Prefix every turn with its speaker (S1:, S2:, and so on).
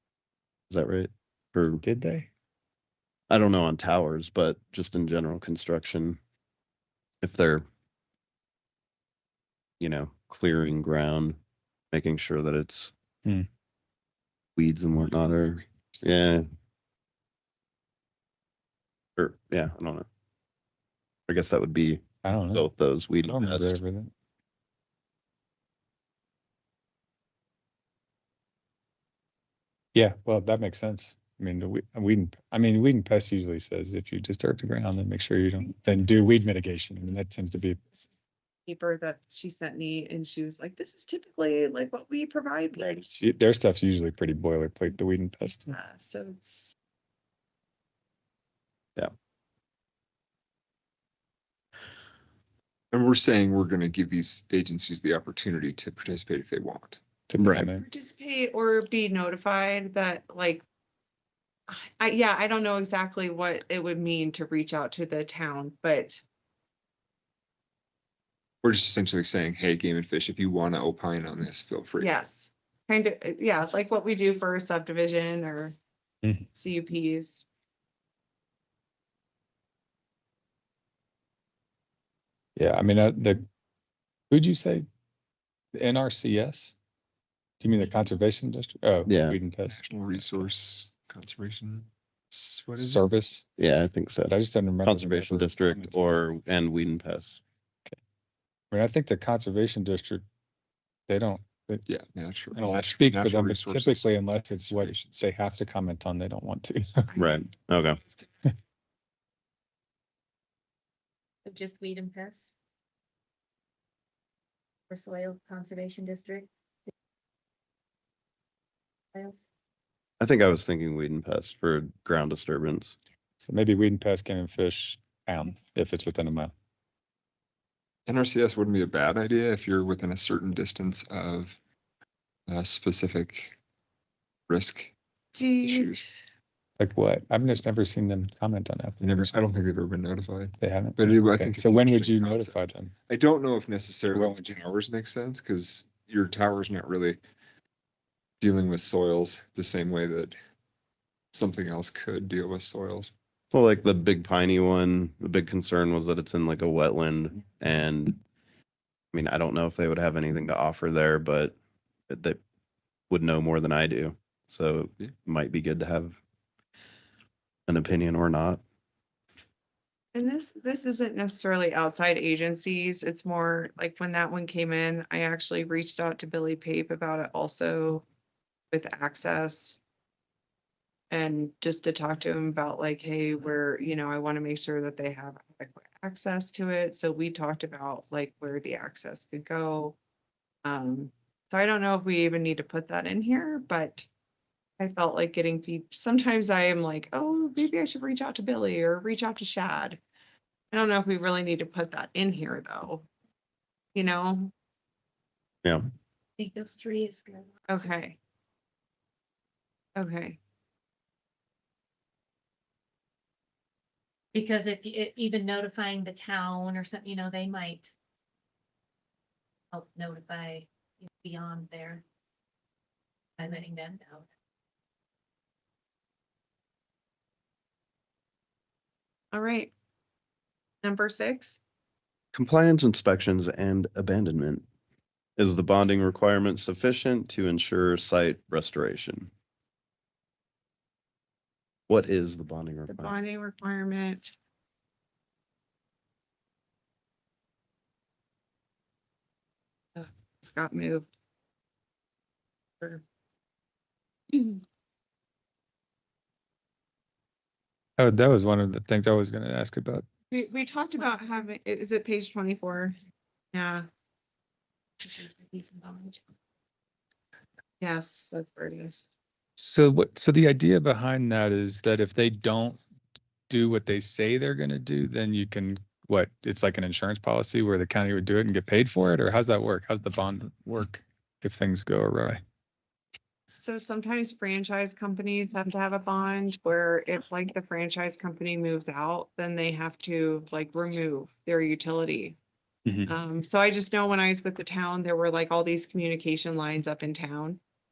S1: Is that right? For,
S2: Did they?
S1: I don't know on towers, but just in general construction. If they're, you know, clearing ground, making sure that it's
S2: Hmm.
S1: weeds and whatnot are, yeah. Or, yeah, I don't know. I guess that would be
S2: I don't know.
S1: both those
S2: I
S1: weed
S2: don't
S1: and pest.
S2: observe it. Yeah, well, that makes sense. I mean, the we, uh, weed, and- I mean, weed and pest usually says if you disturb the ground, then make sure you don't, then do weed mitigation. I mean, that tends to be,
S3: paper that she sent me and she was like, this is typically like what we provide. people."
S2: it's- their stuff's usually pretty boilerplate, the weed and pest.
S3: Uh, So it's.
S4: And we're saying we're gonna give these agencies the opportunity to participate if they want.
S2: to
S4: Right.
S2: comment.
S3: Participate or be notified that like. I, yeah, I don't know exactly what it would mean to reach out to the town, but
S4: We're just essentially saying, hey, Game and Fish, if you wanna opine on this, feel free.
S3: yes. Kind of, uh, yeah, like what we do for a subdivision or
S2: Mhm.
S3: CUPs.
S2: Yeah, I mean, uh, the, who'd you say? The NRCS? Do you mean the Conservation District? Oh,
S1: Yeah.
S2: Weed and Pest
S4: National Resource Conservation, s- what is it?
S2: Service,
S1: Yeah, I think so.
S2: but I just don't remember. the
S1: Conservation
S2: number.
S1: District or, and weed and pest.
S2: I mean, I think the Conservation District, they don't,
S4: Yeah, natural.
S2: I don't speak with
S4: natural
S2: them but
S4: resources.
S2: typically unless it's what
S4: Conservation
S2: they have to comment on, they don't want to.
S1: Right, okay.
S5: So Just weed and pests? For soil conservation district? Yes.
S1: I think I was thinking weed and pest for ground disturbance.
S2: So maybe weed and pest, game and fish, pound, if it's within a mile.
S4: NRCS wouldn't be a bad idea if you're within a certain distance of a specific risk
S3: Do you,
S4: issues.
S2: Like what? I've just never seen them comment on that.
S4: They Never, I don't think they've ever been notified,
S2: They haven't.
S4: but it- I
S2: Okay,
S4: think. it's
S2: So
S4: an
S2: when would
S4: interesting
S2: you
S4: concept.
S2: notify them?
S4: I don't know if necessarily only towers make sense because your tower's not really dealing with soils the same way that something else could deal with soils.
S1: Well, like the big piney one, the big concern was that it's in like a wetland and I mean, I don't know if they would have anything to offer there, but it- they would know more than I do. So
S4: Yeah.
S1: it might be good to have an opinion or not.
S3: and this, this isn't necessarily outside agencies. It's more like when that one came in, I actually reached out to Billy Pape about it also. with access. And just to talk to him about like, hey, we're, you know, I want to make sure that they have adequate access to it. So we talked about like where the access could go. Um, so I don't know if we even need to put that in here, but I felt like getting feed, sometimes I am like, oh, maybe I should reach out to Billy or reach out to Shad. I don't know if we really need to put that in here though. You know,
S5: I think those three is good.
S3: okay. Okay.
S5: Because if, you- e- even notifying the town or something, you know, they might help notify beyond there by letting them know.
S3: All right. Number six,
S1: Compliance inspections and abandonment. Is the bonding requirement sufficient to ensure site restoration? What is the bonding
S3: the
S1: requirement?
S3: bonding requirement. Ugh, It's got moved. Sure.
S2: Oh, that was one of the things I was gonna ask about.
S3: We, we talked about having, i- is it page twenty-four? Yeah,
S5: These involved.
S3: yes, that's where it is.
S2: So what, so the idea behind that is that if they don't do what they say they're gonna do, then you can, what, it's like an insurance policy where the county would do it and get paid for it, or how's that work? How's the bond work if things go awry?
S3: So sometimes franchise companies have to have a bond where if like the franchise company moves out, then they have to like remove their utility.
S2: Mhm.
S3: Um, so I just know when I was with the town, there were like all these communication lines up in town.